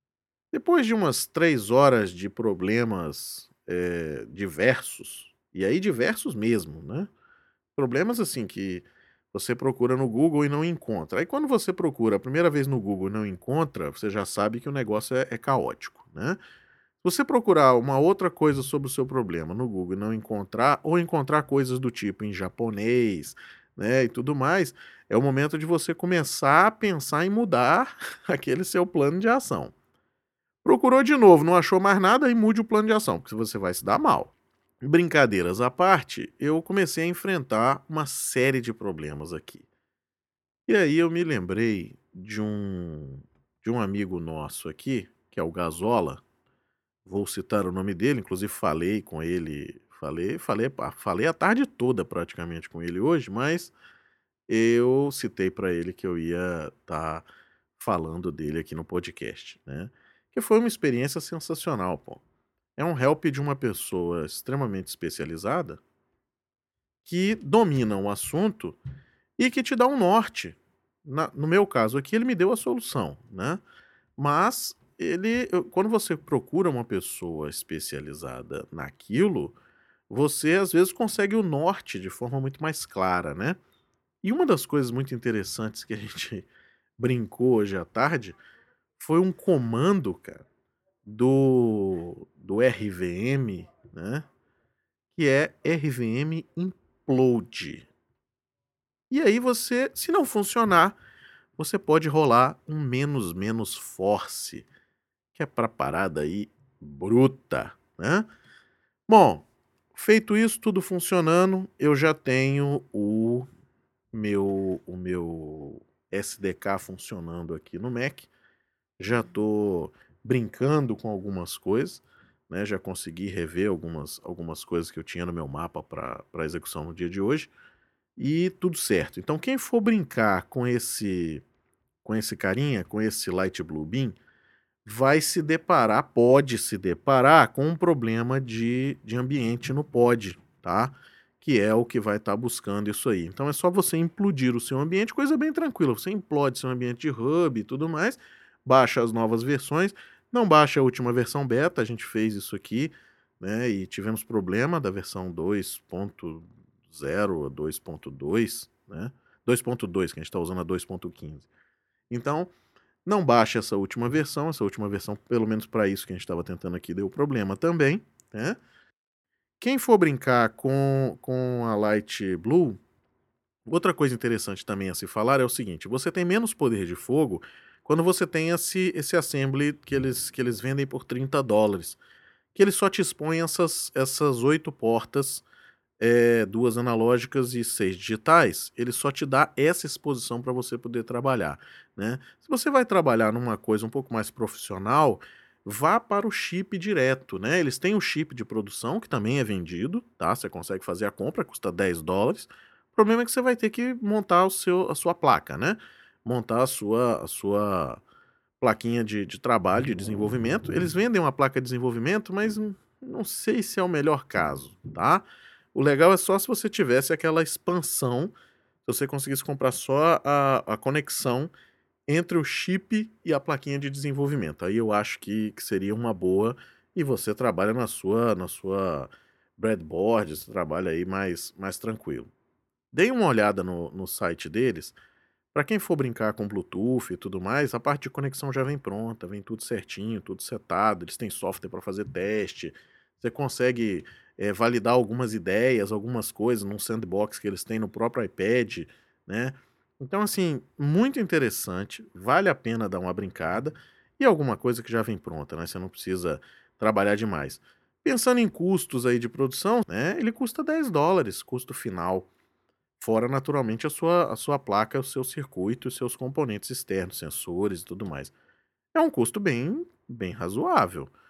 Depois de umas três horas de problemas é, diversos, e aí diversos mesmo, né? Problemas assim que você procura no Google e não encontra. Aí quando você procura a primeira vez no Google e não encontra, você já sabe que o negócio é, é caótico, né? Se você procurar uma outra coisa sobre o seu problema no Google e não encontrar, ou encontrar coisas do tipo em japonês, né, e tudo mais, é o momento de você começar a pensar em mudar aquele seu plano de ação. Procurou de novo, não achou mais nada e mude o plano de ação, porque você vai se dar mal. Brincadeiras à parte, eu comecei a enfrentar uma série de problemas aqui. E aí eu me lembrei de um de um amigo nosso aqui, que é o Gazola. Vou citar o nome dele, inclusive falei com ele, falei, falei, falei a tarde toda praticamente com ele hoje, mas eu citei para ele que eu ia estar tá falando dele aqui no podcast, né? Que foi uma experiência sensacional, pô. É um help de uma pessoa extremamente especializada que domina o assunto e que te dá um norte. Na, no meu caso aqui, ele me deu a solução, né? Mas ele, quando você procura uma pessoa especializada naquilo, você às vezes consegue o norte de forma muito mais clara, né? E uma das coisas muito interessantes que a gente brincou hoje à tarde foi um comando, cara, do, do RVM, né? Que é RVM implode. E aí você, se não funcionar, você pode rolar um menos menos force, que é para parada aí bruta, né? Bom, feito isso, tudo funcionando, eu já tenho o meu o meu SDK funcionando aqui no Mac já estou brincando com algumas coisas, né? Já consegui rever algumas, algumas coisas que eu tinha no meu mapa para execução no dia de hoje e tudo certo. Então quem for brincar com esse com esse carinha, com esse Light Blue Beam, vai se deparar, pode se deparar com um problema de, de ambiente no pod, tá? Que é o que vai estar tá buscando isso aí. Então é só você implodir o seu ambiente, coisa bem tranquila. Você implode seu ambiente de hub e tudo mais, baixa as novas versões, não baixa a última versão beta, a gente fez isso aqui, né? E tivemos problema da versão 2.0 a 2.2, né? 2.2, que a gente está usando a 2.15. Então, não baixe essa última versão, essa última versão, pelo menos para isso que a gente estava tentando aqui, deu problema também, né? Quem for brincar com, com a Light Blue, outra coisa interessante também a se falar é o seguinte: você tem menos poder de fogo quando você tem esse, esse assembly que eles, que eles vendem por 30 dólares, que ele só te expõe essas, essas oito portas, é, duas analógicas e seis digitais, ele só te dá essa exposição para você poder trabalhar. Né? Se você vai trabalhar numa coisa um pouco mais profissional, vá para o chip direto, né? Eles têm o chip de produção, que também é vendido, tá? Você consegue fazer a compra, custa 10 dólares. O problema é que você vai ter que montar o seu, a sua placa, né? Montar a sua, a sua plaquinha de, de trabalho, de desenvolvimento. Eles vendem uma placa de desenvolvimento, mas não sei se é o melhor caso, tá? O legal é só se você tivesse aquela expansão, se você conseguisse comprar só a, a conexão entre o chip e a plaquinha de desenvolvimento. Aí eu acho que, que seria uma boa e você trabalha na sua na sua breadboard, você trabalha aí mais, mais tranquilo. Dei uma olhada no, no site deles. Para quem for brincar com Bluetooth e tudo mais, a parte de conexão já vem pronta, vem tudo certinho, tudo setado. Eles têm software para fazer teste. Você consegue é, validar algumas ideias, algumas coisas num sandbox que eles têm no próprio iPad, né? Então, assim, muito interessante, vale a pena dar uma brincada e alguma coisa que já vem pronta, né? Você não precisa trabalhar demais. Pensando em custos aí de produção, né? Ele custa 10 dólares, custo final. Fora, naturalmente, a sua, a sua placa, o seu circuito, os seus componentes externos, sensores e tudo mais. É um custo bem, bem razoável.